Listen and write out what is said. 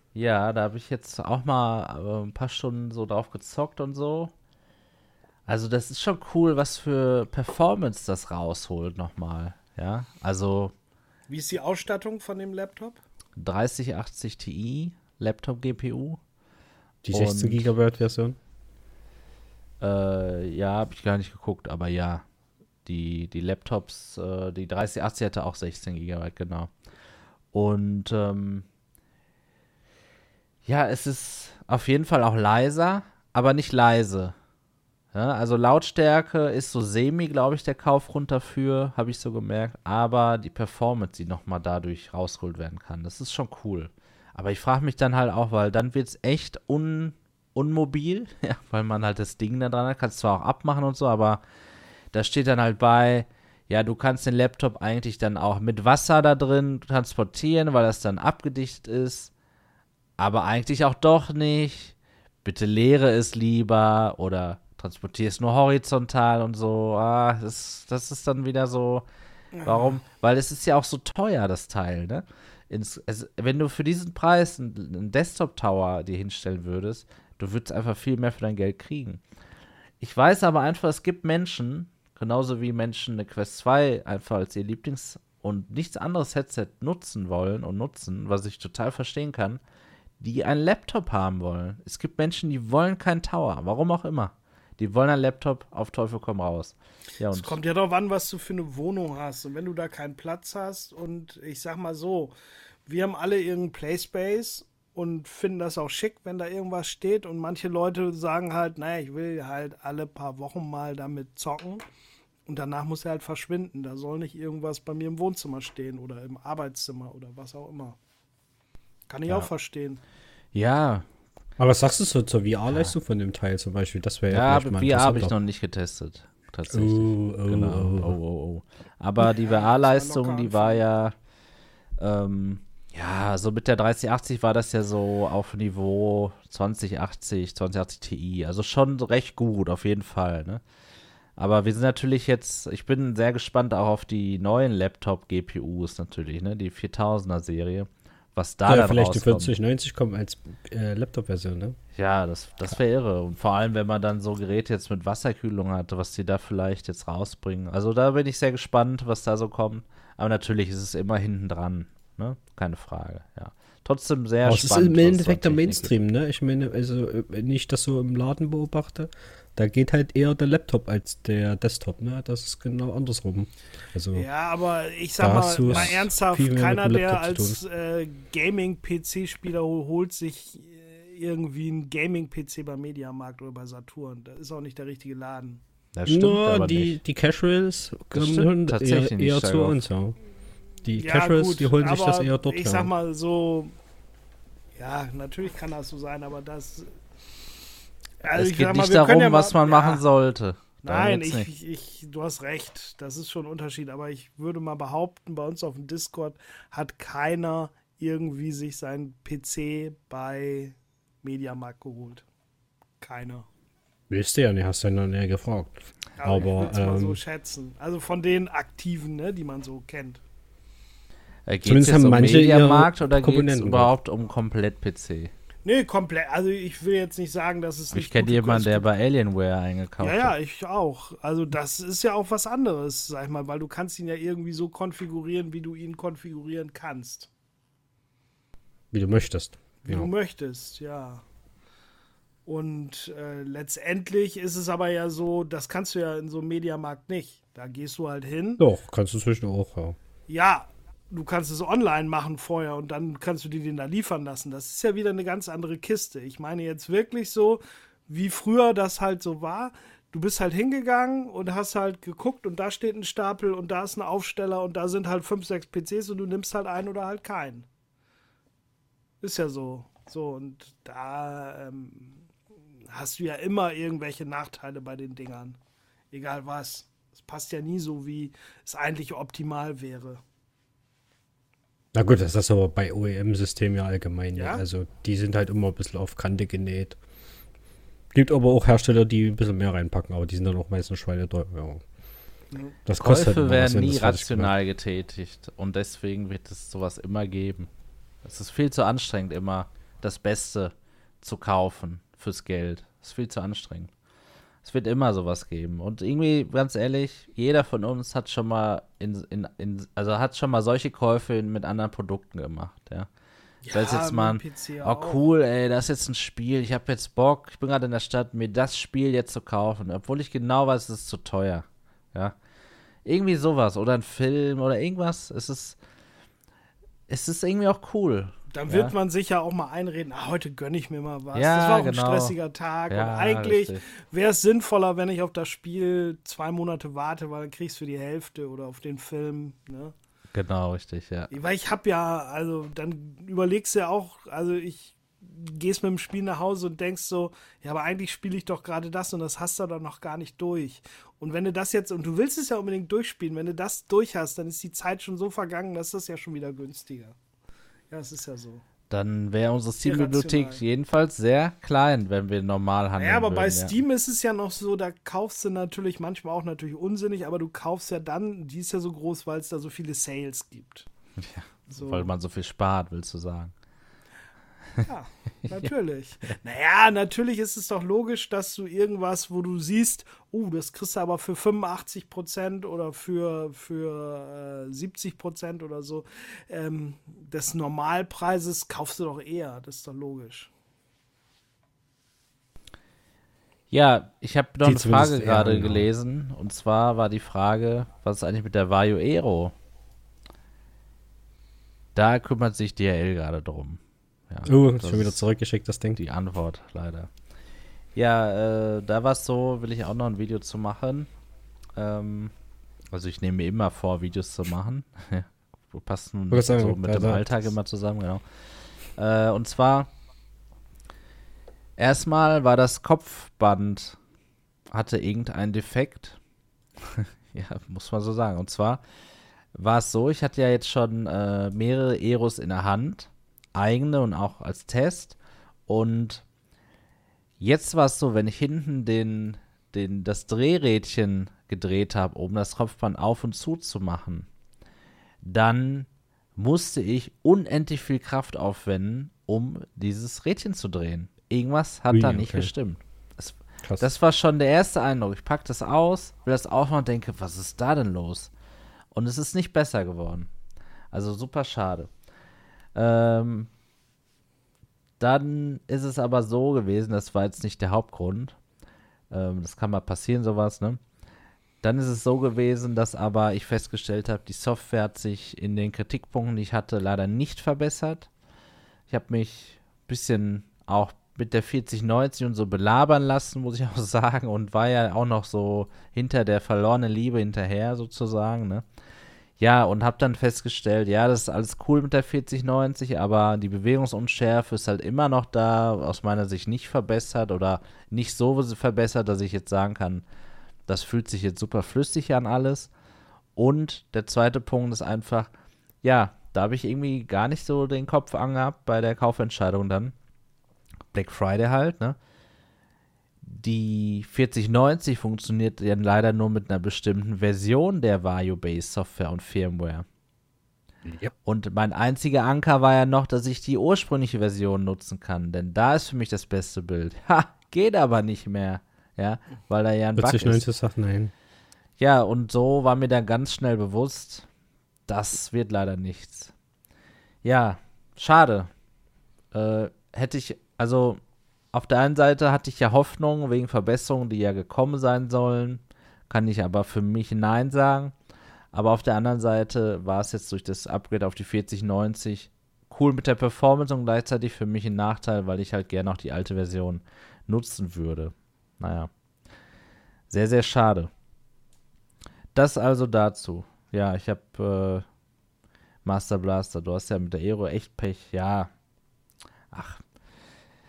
ja, da habe ich jetzt auch mal äh, ein paar Stunden so drauf gezockt und so. Also das ist schon cool, was für Performance das rausholt nochmal. Ja, also Wie ist die Ausstattung von dem Laptop? 3080 Ti Laptop GPU. Die 16 Und- Gigabyte Version. Äh, ja, habe ich gar nicht geguckt, aber ja. Die, die Laptops, äh, die 3080 hatte auch 16 GB, genau. Und ähm, ja, es ist auf jeden Fall auch leiser, aber nicht leise. Ja, also Lautstärke ist so semi, glaube ich, der Kaufgrund dafür, habe ich so gemerkt. Aber die Performance, die nochmal dadurch rausgeholt werden kann, das ist schon cool. Aber ich frage mich dann halt auch, weil dann wird es echt un, unmobil, ja, weil man halt das Ding da dran hat, kannst zwar auch abmachen und so, aber da steht dann halt bei, ja, du kannst den Laptop eigentlich dann auch mit Wasser da drin transportieren, weil das dann abgedichtet ist, aber eigentlich auch doch nicht. Bitte leere es lieber oder transportiere es nur horizontal und so. Ah, das, das ist dann wieder so. Warum? Weil es ist ja auch so teuer, das Teil, ne? Ins, es, wenn du für diesen Preis einen, einen Desktop-Tower dir hinstellen würdest, du würdest einfach viel mehr für dein Geld kriegen. Ich weiß aber einfach, es gibt Menschen, genauso wie Menschen eine Quest 2 einfach als ihr Lieblings- und nichts anderes Headset nutzen wollen und nutzen, was ich total verstehen kann, die einen Laptop haben wollen. Es gibt Menschen, die wollen keinen Tower, warum auch immer. Die wollen einen Laptop auf Teufel komm raus. Ja, Es kommt ja darauf an, was du für eine Wohnung hast. Und wenn du da keinen Platz hast und ich sag mal so, wir haben alle irgendeinen Playspace und finden das auch schick, wenn da irgendwas steht. Und manche Leute sagen halt, naja, ich will halt alle paar Wochen mal damit zocken. Und danach muss er halt verschwinden. Da soll nicht irgendwas bei mir im Wohnzimmer stehen oder im Arbeitszimmer oder was auch immer. Kann ich Ja. auch verstehen. ja, Aber was sagst du so zur VR-Leistung von dem Teil zum Beispiel? Das wäre ja, ja, VR habe ich noch nicht getestet. Tatsächlich. Oh, oh, genau. oh. Oh, oh, oh. Aber die Ja, VR-Leistung, die war ja, ähm, ja, so mit der 3080 war das ja so auf Niveau 2080, 2080 Ti. Also schon recht gut, auf jeden Fall, ne? Aber wir sind natürlich jetzt, ich bin sehr gespannt auch auf die neuen Laptop-GPUs natürlich, ne? Die 4000er-Serie. Was da Ja, dann vielleicht die rauskommt. 4090 kommen als äh, Laptop-Version, ne? Ja, das, das wäre irre. Und vor allem, wenn man dann so Geräte jetzt mit Wasserkühlung hat, was die da vielleicht jetzt rausbringen. Also da bin ich sehr gespannt, was da so kommt. Aber natürlich ist es immer hinten dran, ne? Keine Frage, ja. Trotzdem sehr Aber es ist spannend. im Endeffekt der Mainstream, ne? Ich meine, also, äh, wenn ich das so im Laden beobachte, da geht halt eher der Laptop als der Desktop, ne? Das ist genau andersrum. Also, Ja, aber ich sag mal, mal ernsthaft, keiner, der als äh, Gaming-PC-Spieler hol- holt sich äh, irgendwie einen Gaming-PC beim Mediamarkt oder bei Saturn. Das ist auch nicht der richtige Laden. Das stimmt nur aber die, nicht. die Casuals Das kommen eher, tatsächlich nicht eher zu uns, ja. Die Ja, Casuals, gut, die holen sich das aber eher dort Ich her. sag mal so, ja, natürlich kann das so sein, aber das. Also es ich geht mal, nicht darum, ja mal- was man ja, machen sollte. Nein, ich, ich, du hast recht. Das ist schon ein Unterschied. Aber ich würde mal behaupten, bei uns auf dem Discord hat keiner irgendwie sich seinen PC bei Mediamarkt geholt. Keiner. Willst du ja nicht, hast du ja noch näher gefragt. Also ich Aber, würd's mal so ähm, schätzen. Also von den Aktiven, ne, die man so kennt. Äh, Zumindest jetzt haben um manche Mediamarkt oder geht es überhaupt um komplett PC? Nee, komplett. Also ich will jetzt nicht sagen, dass es nicht Ich kenne jemanden, der bei Alienware eingekauft Ja, ja, hat. ich auch. Also das ist ja auch was anderes, sag ich mal, weil du kannst ihn ja irgendwie so konfigurieren, wie du ihn konfigurieren kannst. Wie du möchtest. Wie Ja. du möchtest, ja. Und äh, letztendlich ist es aber ja so, das kannst du ja in so einem Mediamarkt nicht. Da gehst du halt hin. Doch, kannst du zwischen auch, ja. Ja, du kannst es online machen vorher und dann kannst du dir den da liefern lassen. Das ist ja wieder eine ganz andere Kiste. Ich meine jetzt wirklich so, wie früher das halt so war. Du bist halt hingegangen und hast halt geguckt und da steht ein Stapel und da ist ein Aufsteller und da sind halt fünf, sechs PCs und du nimmst halt einen oder halt keinen. Ist ja so. So, und da ähm, hast du ja immer irgendwelche Nachteile bei den Dingern. Egal was. Es passt ja nie so, wie es eigentlich optimal wäre. Na gut, das ist aber bei OEM-Systemen ja allgemein. Ja? Ja? Also die sind halt immer ein bisschen auf Kante genäht. Gibt aber auch Hersteller, die ein bisschen mehr reinpacken, aber die sind dann auch meistens schweineteuer. Ja. Das kostet Käufe halt immer was, werden nie rational getätigt und deswegen wird es sowas immer geben. Es ist viel zu anstrengend, immer das Beste zu kaufen fürs Geld. Es ist viel zu anstrengend. Es wird immer sowas geben. Und irgendwie, ganz ehrlich, jeder von uns hat schon mal in, in, in also hat schon mal solche Käufe mit anderen Produkten gemacht, ja. Ja, das ist jetzt mal ein, oh cool, ey, das ist jetzt ein Spiel, ich habe jetzt Bock, ich bin gerade in der Stadt, mir das Spiel jetzt zu kaufen, obwohl ich genau weiß, es ist zu teuer, ja. Irgendwie sowas oder ein Film oder irgendwas, es ist, es ist irgendwie auch cool. Dann ja. wird man sich ja auch mal einreden, ah, heute gönne ich mir mal was. Ja, das war auch genau. ein stressiger Tag. Ja, und eigentlich wäre es sinnvoller, wenn ich auf das Spiel zwei Monate warte, weil dann kriegst du die Hälfte oder auf den Film. Ne? Genau, richtig, ja. Weil ich habe ja, also dann überlegst du ja auch, also ich gehst mit dem Spiel nach Hause und denkst so, ja, aber eigentlich spiele ich doch gerade das und das hast du dann noch gar nicht durch. Und wenn du das jetzt, und du willst es ja unbedingt durchspielen, wenn du das durch hast, dann ist die Zeit schon so vergangen, dass das ja schon wieder günstiger. Ja, es ist ja so. Dann wäre unsere Steam-Bibliothek jedenfalls sehr klein, wenn wir normal handeln Ja, aber würden, bei ja. Steam ist es ja noch so, da kaufst du natürlich manchmal auch natürlich unsinnig, aber du kaufst ja dann, die ist ja so groß, weil es da so viele Sales gibt. Ja, So. Weil man so viel spart, willst du sagen. Ja, natürlich. Naja, natürlich ist es doch logisch, dass du irgendwas, wo du siehst, oh, das kriegst du aber für 85 Prozent oder für, für äh, 70 Prozent oder so ähm, des Normalpreises kaufst du doch eher. Das ist doch logisch. Ja, ich habe noch Die eine Frage gerade genau. gelesen. Und zwar war die Frage, was ist eigentlich mit der Vario Aero? Da kümmert sich DHL gerade drum. Ja, Oh, schon wieder zurückgeschickt, das Ding. Die Antwort, leider. Ja, äh, da war es so, will ich auch noch ein Video zu machen. Ähm, also ich nehme mir immer vor, Videos zu machen. Passt nun so mit ja, dem Alltag immer zusammen, genau. Äh, und zwar erstmal war das Kopfband hatte irgendeinen Defekt. ja, muss man so sagen. Und zwar war es so, ich hatte ja jetzt schon äh, mehrere Eros in der Hand, eigene und auch als Test. Und jetzt war es so, wenn ich hinten den, den, das Drehrädchen gedreht habe, um das Kopfband auf und zu zu machen, dann musste ich unendlich viel Kraft aufwenden, um dieses Rädchen zu drehen. Irgendwas hat Ui, da nicht okay. gestimmt. Das, das war schon der erste Eindruck. Ich packe das aus, will das aufmachen und denke, was ist da denn los? Und es ist nicht besser geworden. Also super schade. Ähm, dann ist es aber so gewesen, das war jetzt nicht der Hauptgrund. Ähm, das kann mal passieren, sowas, ne? Dann ist es so gewesen, dass aber ich festgestellt habe, die Software hat sich in den Kritikpunkten, die ich hatte, leider nicht verbessert. Ich habe mich ein bisschen auch mit der 4090 und so belabern lassen, muss ich auch sagen, und war ja auch noch so hinter der verlorenen Liebe hinterher sozusagen, ne? Ja, und habe dann festgestellt, ja, das ist alles cool mit der 4090, aber die Bewegungsunschärfe ist halt immer noch da, aus meiner Sicht nicht verbessert oder nicht so verbessert, dass ich jetzt sagen kann, das fühlt sich jetzt super flüssig an alles. Und der zweite Punkt ist einfach, ja, da habe ich irgendwie gar nicht so den Kopf angehabt bei der Kaufentscheidung dann. Black Friday halt, ne? Die 4090 funktioniert ja leider nur mit einer bestimmten Version der Vario-Based Software und Firmware. Ja. Und mein einziger Anker war ja noch, dass ich die ursprüngliche Version nutzen kann, denn da ist für mich das beste Bild. Ha, geht aber nicht mehr, ja, weil da ja ein Bug 40, ist. 90 sagt nein. Ja, und so war mir dann ganz schnell bewusst, das wird leider nichts. Ja, schade. Äh, hätte ich, also auf der einen Seite hatte ich ja Hoffnung wegen Verbesserungen, die ja gekommen sein sollen, kann ich aber für mich Nein sagen. Aber auf der anderen Seite war es jetzt durch das Upgrade auf die 4090 cool mit der Performance und gleichzeitig für mich ein Nachteil, weil ich halt gerne auch die alte Version nutzen würde. Naja. Sehr, sehr schade. Das also dazu. Ja, ich habe äh, Master Blaster. Du hast ja mit der Aero echt Pech. Ja. Ach.